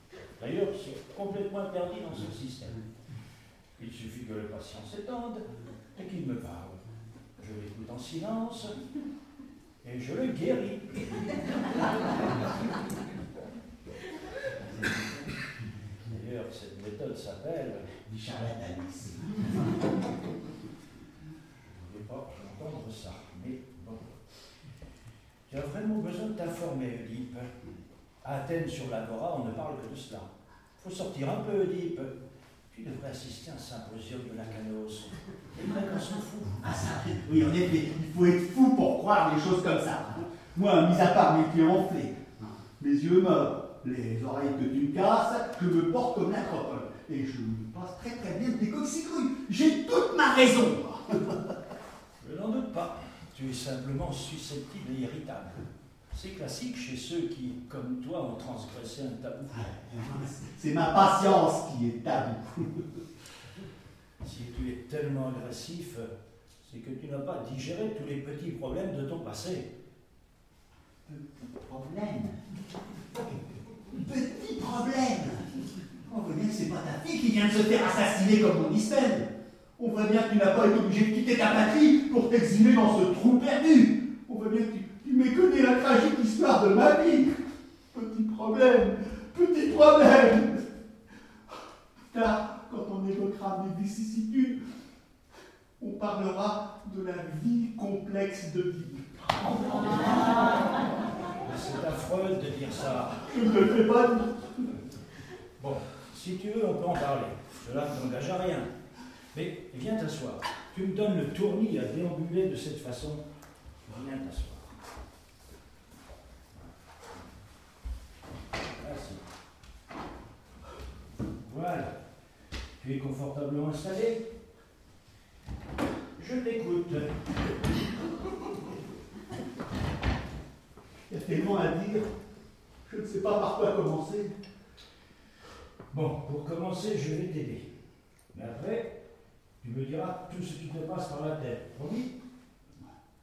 D'ailleurs, c'est complètement interdit dans ce système. Il suffit que le patient s'étende et qu'il me parle. Je l'écoute en silence et je le guéris. D'ailleurs, cette méthode s'appelle Du charlatanisme. je ne voulais pas entendre ça, mais bon. Tu as vraiment besoin de t'informer, Oedipe. À Athènes, sur l'Agora, on ne parle que de cela. Il faut sortir un peu, Oedipe. Tu devrais assister à un symposium de Lacanos. Les Grecs sont fous. Ah ça, oui, en effet, il faut être fou pour croire des choses comme ça. Moi, mis à part mes pieds enflés, mes yeux morts, les oreilles que tu me casses, je me porte comme l'acropole. Et je me passe très très bien des coxicrues. J'ai toute ma raison. Je n'en doute pas. Tu es simplement susceptible et irritable. C'est classique chez ceux qui, comme toi, ont transgressé un tabou. C'est ma patience qui est tabou. Si tu es tellement agressif, c'est que tu n'as pas digéré tous les petits problèmes de ton passé. Petit problème. Petit problème. On voit bien que c'est pas ta fille qui vient de se faire assassiner comme mon Ispen. On voit bien que tu n'as pas été obligé de quitter ta patrie pour t'exiler dans ce trou perdu. On voit bien que tu, tu méconnais la tragique histoire de ma vie. Petit problème. Petit problème. Car quand on évoquera mes vicissitudes, on parlera de la vie complexe de vie. C'est affreux de dire ça. Je ne le fais pas dire. Bon, si tu veux, on peut en parler. Cela ne t'engage à rien. Mais viens t'asseoir. Tu me donnes le tournis à déambuler de cette façon. Viens t'asseoir. Voilà. Tu es confortablement installé Je t'écoute. Il y a tellement à dire, je ne sais pas par quoi commencer. Bon, pour commencer, je vais t'aider. Mais après, tu me diras tout ce qui te passe par la tête. Promis?